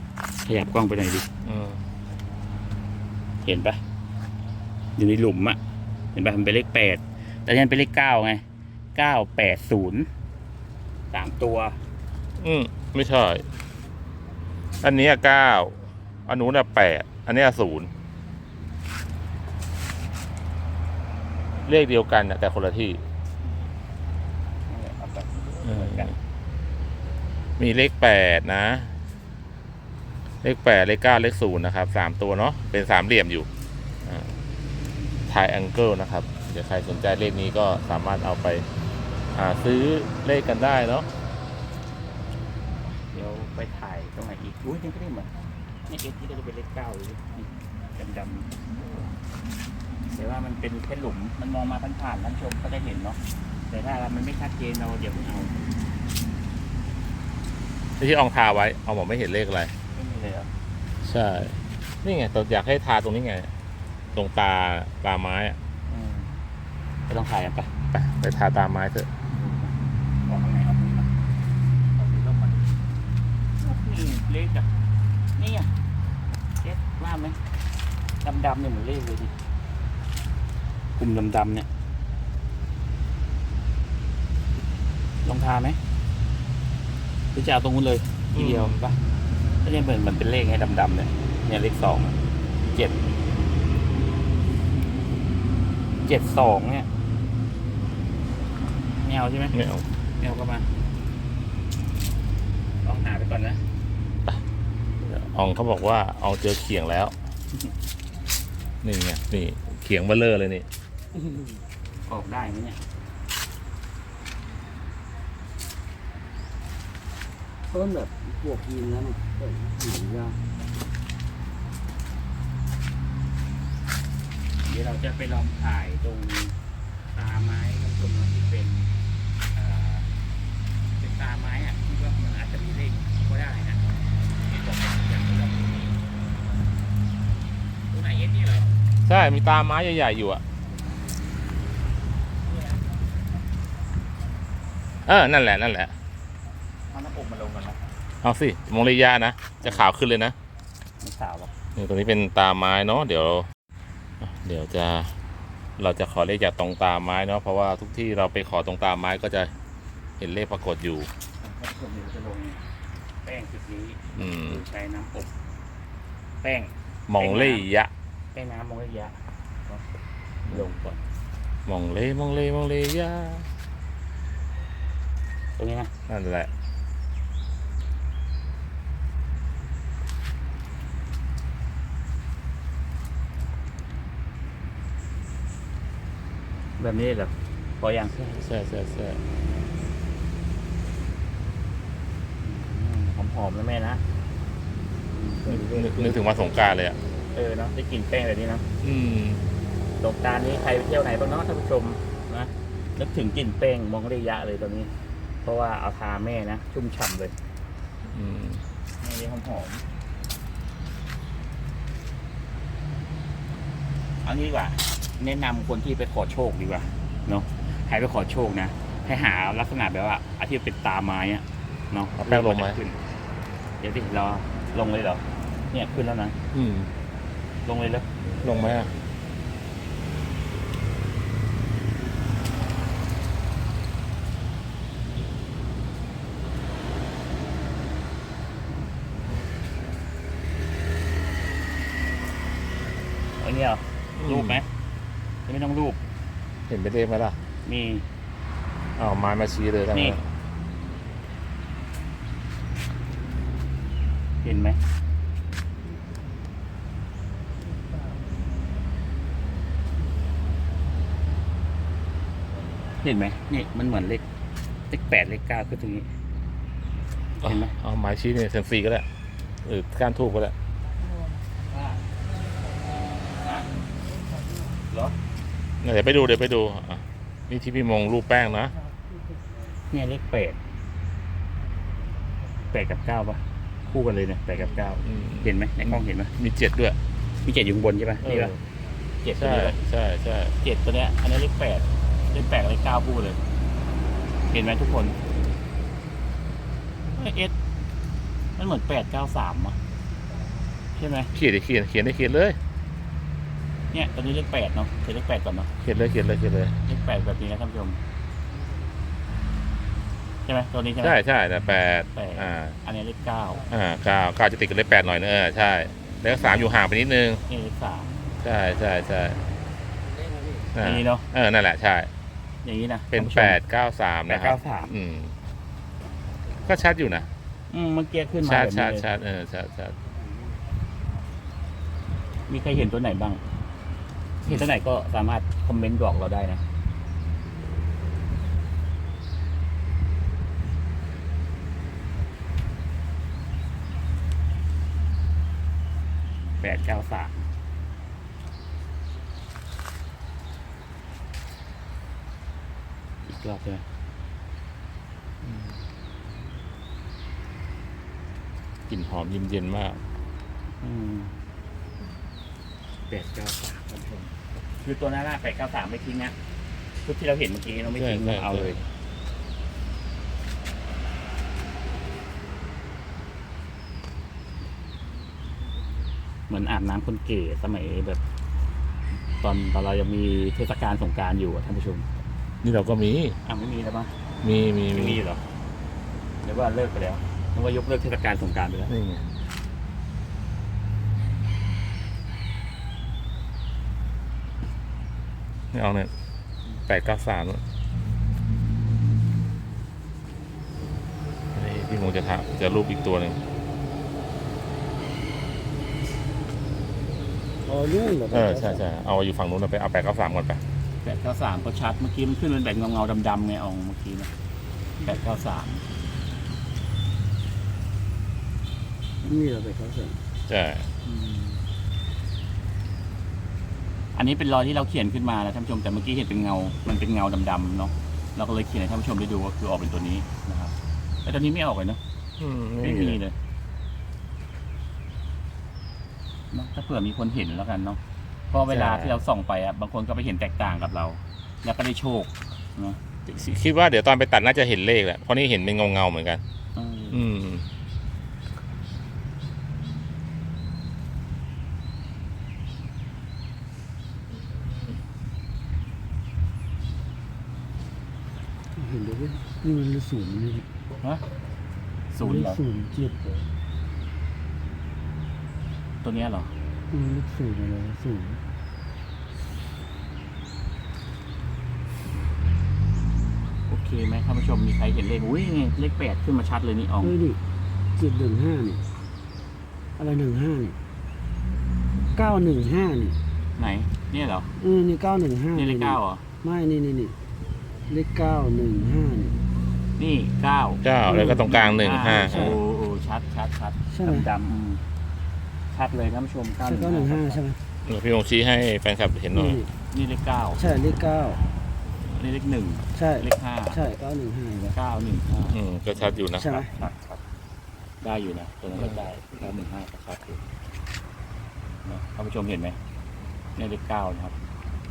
ขยับกล้องไปหน่อยดิอืมเห็นปะอยู่ในหลุมอะเห็นปะมันเป็นเลขแปดแต่นี่มันเป็นเลขเก้าไง เก้าแปดศูนย์สามตัว อืมไม่ใช่ อันนี้เก้าอันนู้นอะแปดอันนี้ศูนย์เลขเดียวกันน่ะแต่คนละที่เอาไปมีเลขแปดนะ เลขแปดเลขเก้าเลขศูนย์นะครับสามตัวเนาะเป็นสามเหลี่ยมอยู่ทายแองเกิลนะครับเดี๋ยวใครสนใจเลขนี้ก็สามารถเอาไป อ่าซื้อเลขกันได้เนาะเดี๋ยวไปถ่ายตรงไหนอีกอุ้ยยังไม่ได้เหมือนนี่เอสที่ก็จะเป็นเลขเก้าเลยดำดำแต่ว่ามันเป็นแค่หลุมมันมองมาผ่านๆท่านชมก็ได้เห็นเนาะแต่ถ้ามันไม่ชัดเจนเราเดี๋ยวไม่เอาที่อองทาไว้เอาบอกไม่เห็นเลขอะไรไม่มีเลยเหรอะใช่ นี่ไงตอนอยากให้ทาตรงนี้ไง ตรงตาตาไม้อะก็ต้องถ่ายอะไปไปไปทาตาไม้เถอะ ออกข้างในเอาตรงนี้มาเอาตรงนี้ลงมานี่ เลขอะนี่อะเอ๊ะว่าไหมดำๆเนี่ยเหมือนเลขเลยดิกลุ่มดำๆเนี่ยลองทาไหมหรือจะเอาตรงนู้นเลยทีเดียวปะก็เนี่ยเหมือนมันเป็นเลขไงดำๆเนี่ยเนี่ยเลขสองอะเจ็ดเจ็ดสองเนี่ยไม่เอาใช่ไหมไม่เอาไม่เอาก็มาลองหาไปก่อนนะ อองเขาบอกว่าเอาเจอเขียงแล้ว นี่ไงนี่เขียงเบลเลอร์เลยนี่ ออกได้ไหมเนี่ยต้นแบบพวกยีนนั้วเนน่ะเออหายากเดี๋ยวเราจะไปลองถ่ายตรงตาไม้ตรงนั้นที่เป็นเอ่อเป็นตาไม้อะที่ว่ามันอาจจะมีเลขก็ได้นะ ตรงนี้ตรงไหนเอ็นนี่เหรอใช่ มีตาไม้ใหญ่ๆอยู่อะเออ นั่นแหละ นั่นแหละ เอาหน้าอกมาลงกันนะเอาสิมองระยะนะ จะขาวขึ้นเลยนะไม่สาวหรอกนี่ตรงนี้เป็นตาไม้เนาะ เดี๋ยว เดี๋ยวจะ เราจะขอเลขจากตรงตาไม้เนาะ เพราะว่าทุกที่เราไปขอตรงตาไม้ก็จะเห็นเลขปรากฏอยู่ท่านผู้ชมเดี๋ยวจะลงแป้งจุดนี้ ใช้น้ำอบแป้งมองเลยยะ แป้งน้ำมองเลยยะลงก่อนมองเลยมองเลยมองเลยยะตรงนี้นะนั่นแหละแบบนี้เหรอพออย่างใช่ใช่ใช่ หอมหอมๆนะแม่นะนึกนึกนึกถึงวันสงกรารเลยอะ เออเนาะได้กลินแป้งแบบนี้เนาะอืม สงกรารนี้ใครไปเที่ยวไหนบ้างเนาะท่านผู้ชมนะนึกถึงกลิ่นแป้งมองระยะเลยตอนนี้ เพราะว่าเอาทาแม่นะชุ่มฉ่ำเลยอืม แม่นี่หอมหอมๆเอางี้ดีกว่า แนะนำคนที่ไปขอโชคดีกว่าเนาะใครไปขอโชคนะให้หาลักษณะแบบว่าอาที่เป็นตาไม้อะเนาะเอาแป้งลงไหม ขึ้น เดี๋ยวดิรอลงเลยเหรอ เนี่ยขึ้นแล้วนะ อืม ลงเลยแล้ว ลงไหมอะเอาเนี่ยเหรอรูปไหมไม่ต้องรูปเห็นเป็นเลขไหมล่ะ มี เอาไม้มาชี้เลยทั้งนี่ นั้น เห็นไหมเห็นไหมนี่มันเหมือนเลขเลขแปดเลขเก้าขึ้นตรงนี้เห็นไหมเอาไม้ชี้เนี่ยเซมซีก็ได้หรือก้านทูบก็ได้เหรอเดี๋ยวไปดูเดี๋ยวไปดูอะนี่ที่พี่มงรูปแป้งนะ เนี่ยเลขแปดแปดกับเก้าปะ คู่กันเลยเนี่ยแปดกับเก้าอืมเห็นไหมในกล้องเห็นไหมมีเจ็ดด้วย มีเจ็ดอยู่ข้างบนใช่ปะนี่ปะเจ็ดตัวใช่นี้ปะใช่ใช่เจ็ดตัวเนี้ย อันนี้เลขแปดเลขแปดกับเลขเก้าคู่เลย เห็นไหมทุกคนเอสมันเหมือนแปดเก้าสามอะใช่ไหมเขียนดิเขียนเขียนได้เขียนเลยเนี่ยตัวนี้เลขแปดเนาะเขียนเลขแปดก่อนเนาะเขียนเลยเขียนเลยเขียนเลยเลขแปดแบบนี้นะท่านผู้ชม ใช่ไหมตัวนี้ใช่ไหมใช่ใช่แต่แปดแปดอ่าอันนี้เลขเก้าอ่าเก้าเก้าจะติดกับเลขแปดหน่อยนะเออใช่แล้วสามอยู่ห่างไปนิดนึง นี่เลขสามใช่ใช่ใช่ออ่าย่างนี้เนาะเออนั่นแหละใช่ อย่างนี้นะเป็นท่าผู้ชมแปดเก้าสามแปดนะครับเก้าสามอืม ก็ชัดอยู่นะอืมเมื่อกี้ขึ้นมาชัดแบบชันี้ดเลยชัดเออชัดชัดมีใครเห็นตัวไหนบ้าง เห็นตัวไหนก็สามารถคอมเมนต์บอกเราได้นะ แปดเก้าสามอีกรอบใช่ไหมกลิ่นหอมเย็นเย็นๆมากแปดเก้าสามท่านผู้ชมคือตัวหน้าหน้าแปดเก้าสามไม่ทิ้งนะชุดที่เราเห็นเมื่อกี้เราไม่ทิ้งใช่เราเอาเลย เหมือนอาบน้ำคนเก๋สมัยแบบ ตอนตอนเรายังมีเทศกาลสงกรารอยู่อะท่านผู้ชม นี่เราก็มีอะไม่มีแล้วปะมีมียังมีอยู่เหรอหรือว่าเลิกไปแล้วนึกว่ายกเลิกเทศกาลสงกรารไปแล้วนี่ไงนี่เอาเนี่ยแปดเก้าสามนี่พี่มงจะถามจะรูปอีกตัวหนึ่ง อ๋อนู่นเหรอเออใช่ใช่เอาอยู่ฝั่งนู้นนะไปเอาแปดเก้าสามก่อนไปแปดเก้าสามก็ชัดเมื่อกี้มันขึ้นเป็นแบบเงาเงาๆดำๆไงอองเมื่อกี้นะแปดเก้าสามนี่เหราไปเขาเสร็จใช่อันนี้เป็นรอยที่เราเขียนขึ้นมานะท่านผู้ชมแต่เมื่อกี้เห็นเป็นเงา มันเป็นเงาดำๆเนาะเราก็เลยเขียนให้ท่านผู้ชมได้ดูว่าคือออกเป็นตัวนี้นะครับแต่ตัวนี้ไม่ออกเลยเนาะอืมไม่ไม่มีมีเลย เนอะถ้าเผื่อมีคนเห็นแล้วกันเนาะเพราะเวลาที่เราส่องไปอะบางคนก็ไปเห็นแตกต่างกับเรา แล้วก็ได้โชคเนาะคิดว่าเดี๋ยวตอนไปตัดน่าจะเห็นเลขแหละเพราะนี่เห็นเป็นเงาเงาๆเหมือนกันเอออืมเห็นดูว่านี่มันศูนย์นี่ฮะศูนย์เหรอศูนย์เจ็ดเหรอ ตัวเนี้ยเหรอ อืมเลขศูนย์อะไรวะศูนย์โอเคไหมท่านผู้ชมมีใครเห็นเลขอุ้ยนี่เลขแปดขึ้นมาชัดเลยนี่อองเฮ้ยนี่เจ็ดหนึ่งห้านี่อะไรหนึ่งห้านี่เก้าหนึ่งห้านี่ไหน เนี่ยเหรอเออนี่เก้าหนึ่งห้านี่เลขเก้าเหรอ ไม่นี่นี่นี่เลขเก้าหนึ่งห้านี่ นี่เก้าเก้าแล้วก็ตรงกลางหนึ่งห้า โอ้โอ้ชัดชัดชัดใช่ไหม ดำๆอืม ชัดเลยท่านผู้ชมเก้าใช่เก้าหนึ่งห้าใช่ไหมเดี๋ยวพี่องค์ชี้ให้แฟนคลับเห็นหน่อยนี่นี่เลขเก้าใช่เลขเก้านี่เลขหนึ่งใช่เลขห้าใช่เก้าหนึ่งห้าเก้าหนึ่งห้าอืมก็ชัดอยู่นะใช่ไหมครับครับ ได้อยู่นะตัวนั้นก็ได้เก้าหนึ่งห้าก็ชัดอยู่นะท่านผู้ชมเห็นไหมนี่เลขเก้านะครับ